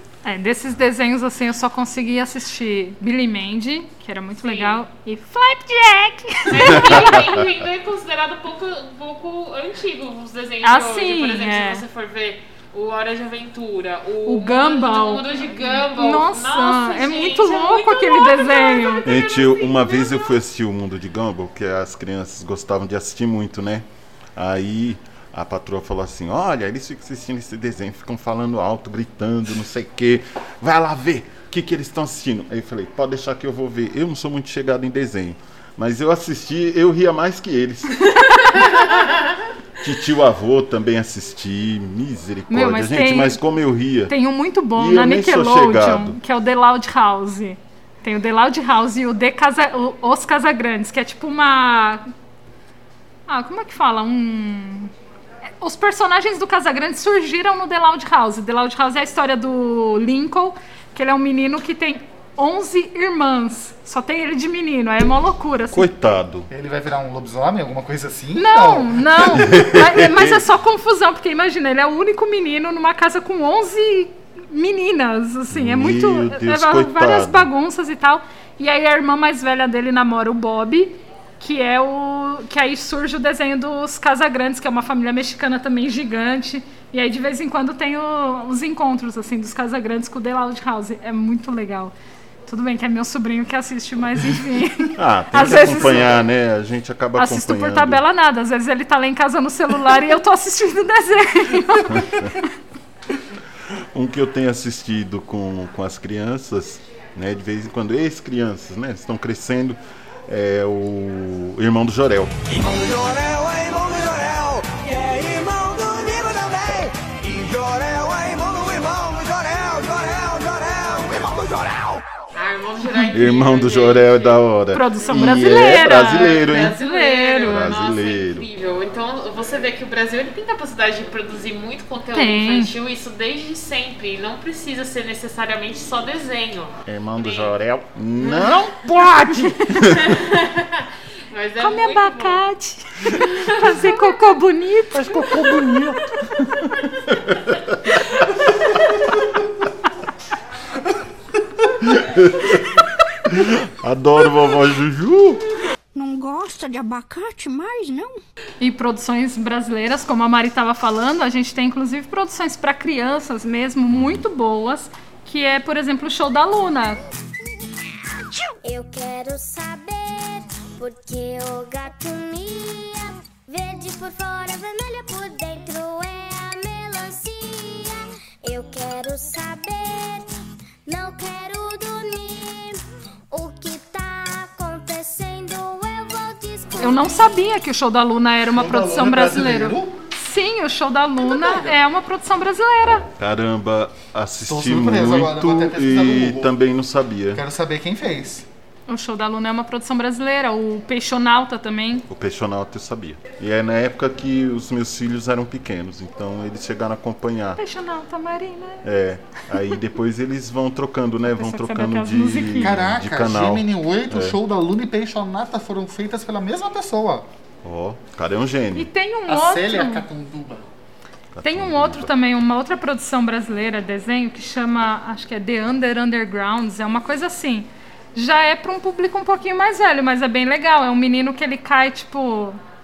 É, desses desenhos, assim, eu só consegui assistir Billy Mandy, que era muito Sim. legal, e Flapjack. Mas ele ainda é considerado um pouco, um pouco antigo os desenhos Ah, de hoje. sim, Por exemplo, é. se você for ver o Hora de Aventura, o, O Gumball. O mundo de Gumball. Nossa, é gente, muito louco muito aquele louco, desenho. Gente, eu- uma vez eu fui assistir o Mundo de Gumball, que as crianças gostavam de assistir muito, né? Aí a patroa falou assim: Olha, eles ficam assistindo esse desenho, ficam falando alto, gritando, não sei o quê. Vai lá ver o que, que eles estão assistindo. Aí eu falei: Pode deixar que eu vou ver. Eu não sou muito chegado em desenho, mas eu assisti, eu ria mais que eles. Titio avô também assisti, misericórdia, Meu, mas gente, tem- mas como eu ria. Tem um muito bom E na Nickelodeon, que é o The Loud House. Tem o The Loud House e o The Casa, o- Os Casagrandes, que é tipo uma. Ah, como é que fala? Um. Os personagens do Casagrande surgiram no The Loud House. The Loud House é a história do Lincoln, que ele é um menino que tem 11 irmãs. Só tem ele de menino, é uma loucura. Assim. Coitado. Ele vai virar um lobisomem, alguma coisa assim? Não, não. mas, mas é só confusão, porque imagina, ele é o único menino numa casa com 11 meninas, assim, é Meu muito. Deus, é, várias bagunças e tal. E aí a irmã mais velha dele namora o Bob, que é o. Que aí surge o desenho dos Casagrandes, que é uma família mexicana também gigante. E aí de vez em quando tem o- os encontros, assim, dos Casagrandes com o The Loud House. É muito legal. Tudo bem que é meu sobrinho que assiste, mas enfim. Ah, tem Às que vezes- acompanhar, né? A gente acaba Assisto por acompanhando. tabela nada. Às vezes ele tá lá em casa no celular e eu tô assistindo o desenho. Um que eu tenho assistido com, com as crianças, né, de vez em quando, ex-crianças, né, estão crescendo, é o Irmão do Jorel. Irmão do Jorel, é irmão do Jorel, é irmão do Nico também. E Jorel é irmão do irmão do Jorel, Jorel, Jorel, irmão do Jorel. Ah, irmão do Jorel é incrível, Irmão do gente. Jorel é da hora. Produção E brasileira. É brasileiro, hein? Brasileiro, é Brasileiro. Você vê que o Brasil ele tem capacidade de produzir muito conteúdo Tem. infantil, isso desde sempre. Não precisa ser necessariamente só desenho. Irmão do. Jorel. Não pode! Mas é Come muito abacate. Fazer cocô bonito. Faz cocô bonito. Adoro vovó Juju. Gosta de abacate mais, não? E produções brasileiras, como a Mari estava falando, a gente tem inclusive produções para crianças mesmo, muito boas, que é, por exemplo, o Show da Luna. Eu quero saber por que o gato mia. Verde por fora, vermelha por dentro é a melancia. Eu quero saber, não quero eu não sabia que o Show da Luna era uma Show da produção Luna é brasileira. brasileiro? Sim, o show da Luna é uma produção brasileira. Caramba, assisti agora, muito no e também não sabia. Quero saber quem fez. O show da Luna é uma produção brasileira. O Peixonauta também. O Peixonauta eu sabia. E é na época que os meus filhos eram pequenos, então eles chegaram a acompanhar. Peixonauta Marina. É, aí depois eles vão trocando, né? Vão trocando de. Caraca, de canal. Gemini 8, É. o show da Luna e Peixonata foram feitas pela mesma pessoa. Ó, o cara é um E gênio. tem um A outro. Célia Catunduba. Tem um outro também, uma outra produção brasileira, desenho, que chama, acho que é The Under Undergrounds, é uma coisa assim. Já é para um público um pouquinho mais velho, mas é bem legal. É um menino que ele cai, tipo.